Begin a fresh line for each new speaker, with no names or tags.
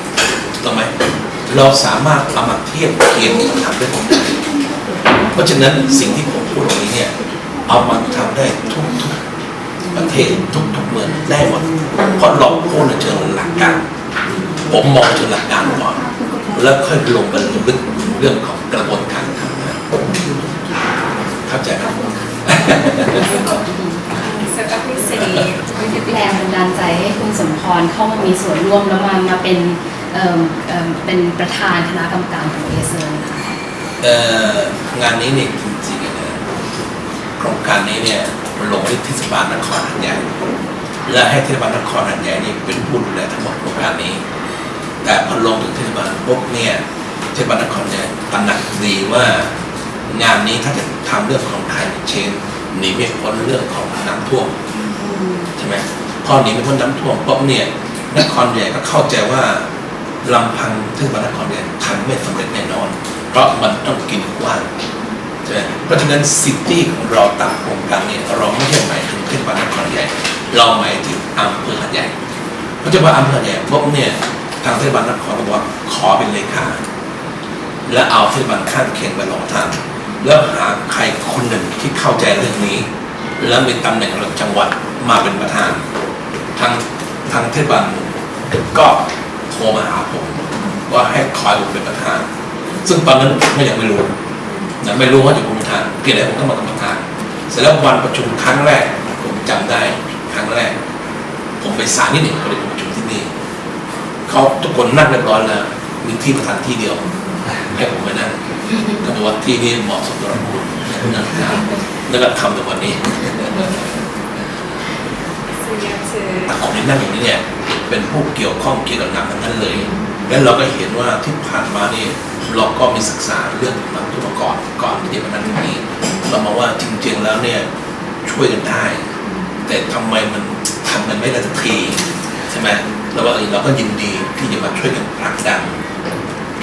ถูกต้องไหมเราสามารถเอามาเทียบเทียมมาทำได้หมได้เพราะฉะนั้นสิ่งที่ผมพูดตรงนี้เนี่ยเอามาทำได้ทุกทุกประเทศทุกทุกเมืองได้หมดเพราะเราพูดในเชิงหลักการผมมองเชิงหลักการก่อน แล้วค่อยลงไปลึกเรื่องของ กระบวนการทำงานเข้าใจไหม
สกัดพิเศษวิธี
ๆแรงบันดาลใจให้คุณสมพรเข้ามามีส่วนร่วมแล้วมามาเป็นเอิ่มเอิ่มเป็นประธานคณะกรรมการของเอเซอร์นะคะ
เอ่องานนี้เนี่ยจริงๆนะโครงการนี้เนี่ยมันลงที่เทศบาลนครหัดใหญ่และให้เทศบาลนครหัดใหญ่นี่เป็นผู้ดูแลทั้งหมดโครงการนี้ แต่พอลงถึงเทศบาลปุ๊บเนี่ย เทศบาลนครเนี่ยตระหนักดีว่างานนี้ถ้าจะทำเรื่องของ climate change หนีไม่พ้นเรื่องของน้ำท่วมใช่ไหมพอหนีไม่พ้นน้ำท่วมปุ๊บเนี่ยนครใหญ่ก็เข้าใจว่าลำพังเทศบาลนครใหญ่ทำไม่สำเร็จแน่นอน เพราะมันต้องกินกว้างใช่ไหมเพราะฉะนั้นซิตี้ของเราตามโครงการเนี่ยเราไม่ใช่หมายถึงเทศบาลนครใหญ่ เราหมายถึงอำเภอหัดใหญ่เพราะฉะนั้นอำเภอหัดใหญ่ปุ๊บเนี่ยทางเทศบาลนครบอกว่าขอเป็นเลขา และเอาเทศบาลข้างเคียงไปลองทำแล้วหาใครคนหนึ่งที่เข้าใจเรื่องนี้ แล้วมีตำแหน่งระดับจังหวัดมาเป็นประธานทางทางเทศบาลก็โทรมาหาผมว่าให้คอยผมเป็นประธาน ซึ่งตอนนั้นผมก็ยังไม่รู้นะไม่รู้ว่าจะเป็นประธานเพียงแต่ผมต้องมาเป็นประธาน เสร็จแล้ววันประชุมครั้งแรกผมจำได้ครั้งแรก ผมไปสารนิดหนึ่งพอดีผมประชุมที่นี่เขาทุกคนนั่งเรียบร้อยแล้วมีที่ประธานที่เดียว ให้ผมไปนั่งก็บอกว่าที่นี่เหมาะสมสำหรับคุณนะครับแล้วก็ทำในวันนี้แต่คนที่นั่งอย่างนี้เนี่ยเป็นผู้เกี่ยวข้องเกี่ยวกับน้ำทั้งนั้นเลย และเราก็เห็นว่าที่ผ่านมานี่เราก็มีศึกษาเรื่องน้ำท่วมมาก่อนก่อนที่จะมานั่งนี่เรามาว่าจริง ๆ แล้วเนี่ยช่วยกันได้ แต่ทำไมมันทำกันไม่ได้สักทีใช่ไหมเราว่าเออเราก็ยินดีที่จะมาช่วยกันผลักดัน